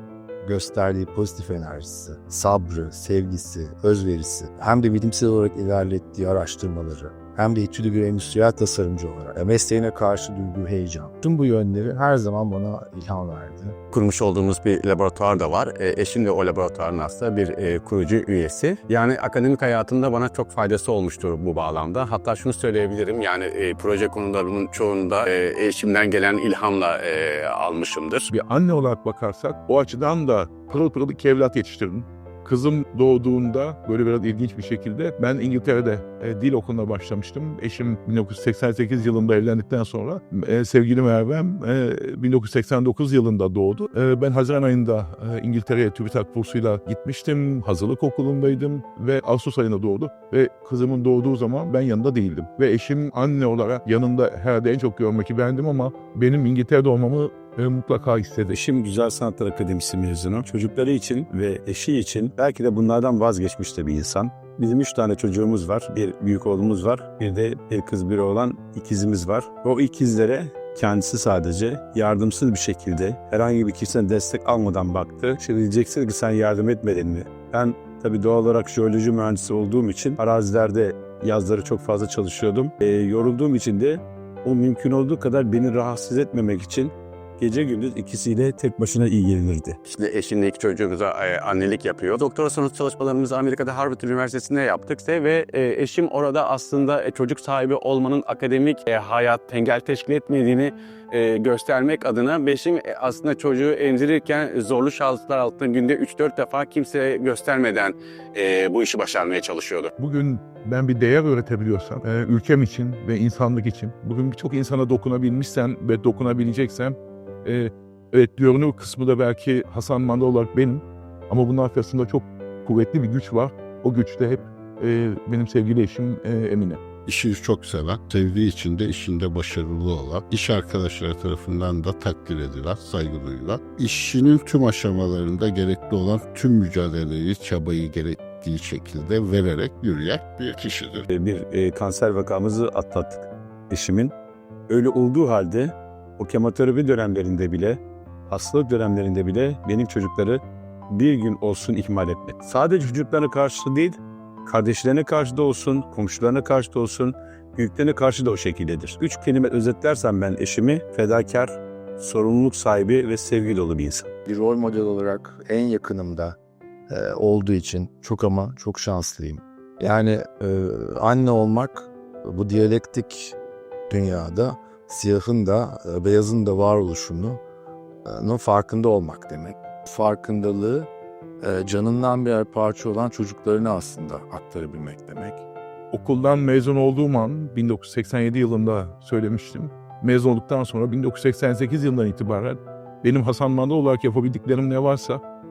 gösterdiği pozitif enerjisi, sabrı, sevgisi, özverisi, hem de bilimsel olarak ilerlettiği araştırmaları, hem de İTÜ'lü bir endüstriyel tasarımcı olarak mesleğine karşı duyduğu heyecan. Tüm bu yönleri her zaman bana ilham verdi. Kurmuş olduğumuz bir laboratuvar da var. E, eşim de o laboratuvarın aslında bir e, kurucu üyesi. Yani akademik hayatında bana çok faydası olmuştur bu bağlamda. Hatta şunu söyleyebilirim yani e, proje konularının çoğunda e, eşimden gelen ilhamla e, almışımdır. Bir anne olarak bakarsak o açıdan da pırıl pırıl iki evlat yetiştirdim. Kızım doğduğunda böyle biraz ilginç bir şekilde ben İngiltere'de e, dil okuluna başlamıştım. Eşim 1988 yılında evlendikten sonra e, sevgili Merve'm e, 1989 yılında doğdu. E, ben Haziran ayında e, İngiltere'ye TÜBİTAK bursuyla gitmiştim. Hazırlık okulundaydım ve Ağustos ayında doğdu. Ve kızımın doğduğu zaman ben yanında değildim. Ve eşim anne olarak yanında herhalde en çok görmek bendim ama benim İngiltere'de olmamı e, mutlaka istedi. Eşim Güzel Sanatlar Akademisi mezunu. Çocukları için ve eşi için belki de bunlardan vazgeçmiş de bir insan. Bizim üç tane çocuğumuz var. Bir büyük oğlumuz var. Bir de bir kız bir oğlan ikizimiz var. O ikizlere kendisi sadece yardımsız bir şekilde herhangi bir kişiden destek almadan baktı. Şimdi diyeceksin ki sen yardım etmedin mi? Ben tabii doğal olarak jeoloji mühendisi olduğum için arazilerde yazları çok fazla çalışıyordum. E, yorulduğum için de o mümkün olduğu kadar beni rahatsız etmemek için gece gündüz ikisiyle tek başına ilgilenirdi. Şimdi eşimle iki çocuğumuza e, annelik yapıyor. Doktora sonu çalışmalarımızı Amerika'da Harvard Üniversitesi'nde yaptık ve e, eşim orada aslında e, çocuk sahibi olmanın akademik hayat engel teşkil etmediğini göstermek adına beşim aslında çocuğu emzirirken zorlu şartlar altında günde 3-4 defa kimseye göstermeden bu işi başarmaya çalışıyordu. Bugün ben bir değer üretebiliyorsam, e, ülkem için ve insanlık için, bugün birçok insana dokunabilmişsem ve dokunabileceksem, e, evet görünür kısmı da belki Hasan Manda olarak benim ama bunun arkasında çok kuvvetli bir güç var. O güç de hep e, benim sevgili eşim e, Emine. İşi çok seven, sevdiği için de işinde başarılı olan, iş arkadaşları tarafından da takdir edilen, saygı duyulan, işinin tüm aşamalarında gerekli olan tüm mücadeleyi, çabayı gerektiği şekilde vererek yürüyen bir kişidir. E, Bir e, kanser vakamızı atlattık eşimin. Öyle olduğu halde o kemoterapi dönemlerinde bile, hastalık dönemlerinde bile benim çocukları bir gün olsun ihmal etmedi. Sadece çocuklarına karşı değil, kardeşlerine karşı da olsun, komşularına karşı da olsun, büyüklerine karşı da o şekildedir. Üç kelime özetlersem ben eşimi fedakar, sorumluluk sahibi ve sevgi dolu bir insan. Bir rol model olarak en yakınımda e, olduğu için çok ama çok şanslıyım. Yani e, anne olmak bu diyalektik dünyada siyahın da e, beyazın da varoluşunun farkında olmak demek. Farkındalığı e, canından birer parça olan çocuklarına aslında aktarabilmek demek. Okuldan mezun olduğum an 1987 yılında söylemiştim. Mezun olduktan sonra 1988 yılından itibaren benim Hasan Manda olarak yapabildiklerim ne varsa